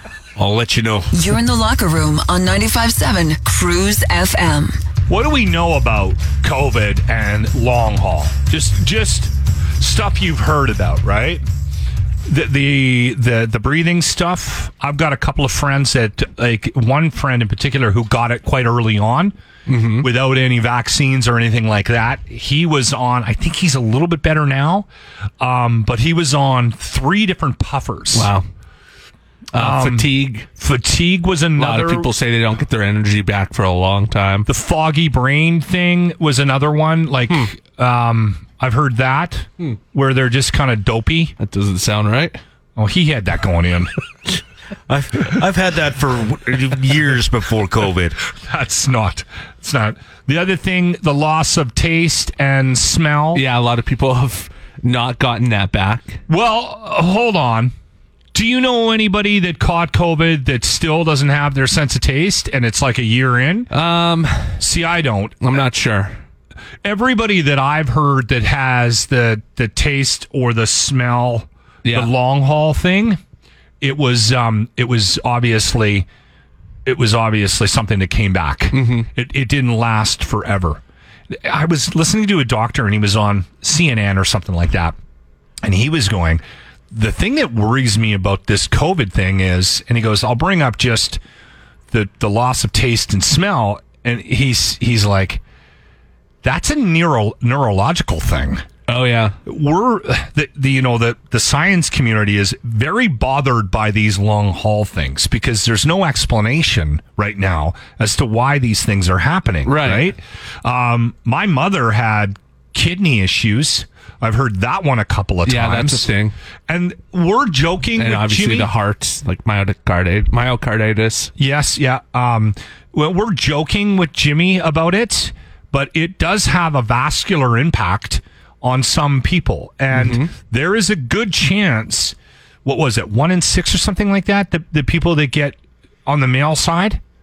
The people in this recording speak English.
I'll let you know. You're in the locker room on 95.7 Cruise FM. what do we know about covid and long haul just just stuff you've heard about right the, the the the breathing stuff i've got a couple of friends that like one friend in particular who got it quite early on Mm-hmm. without any vaccines or anything like that he was on i think he's a little bit better now um, but he was on three different puffers Wow. Um, Uh, fatigue. fatigue was A lot another of people say they don't get their energy back for a long time. the foggy brain thing was another one like um, i've heard that where they're just kind of dopey That doesn't sound right. oh he had that going in I've I've had that for w- years before COVID. That's not. It's not. The other thing, the loss of taste and smell. Yeah, a lot of people have not gotten that back. Well, uh, hold on. Do you know anybody that caught COVID that still doesn't have their sense of taste and it's like a year in? Um, see, I don't. I'm not sure. Everybody that I've heard that has the the taste or the smell, Yeah. the long haul thing, it was um it was obviously it was obviously something that came back. It, it didn't last forever. I was listening to a doctor and he was on CNN or something like that. And he was going, The thing that worries me about this COVID thing is, and he goes, I'll bring up just the, the loss of taste and smell. And he's, he's like, That's a neuro, neurological thing Oh yeah, we're the, the you know the the science community is very bothered by these long haul things because there's no explanation right now as to why these things are happening Right. right? um my mother had kidney issues i've heard that one a couple of yeah, times that's a thing. and we're joking And with obviously Jimmy. the heart, like myocardit- myocarditis. Yes, yeah. Um, well, we're joking with Jimmy about it, but it does have a vascular impact on some people, and there is a good chance. What was it? One in six or something like that. The the people that get on the male side,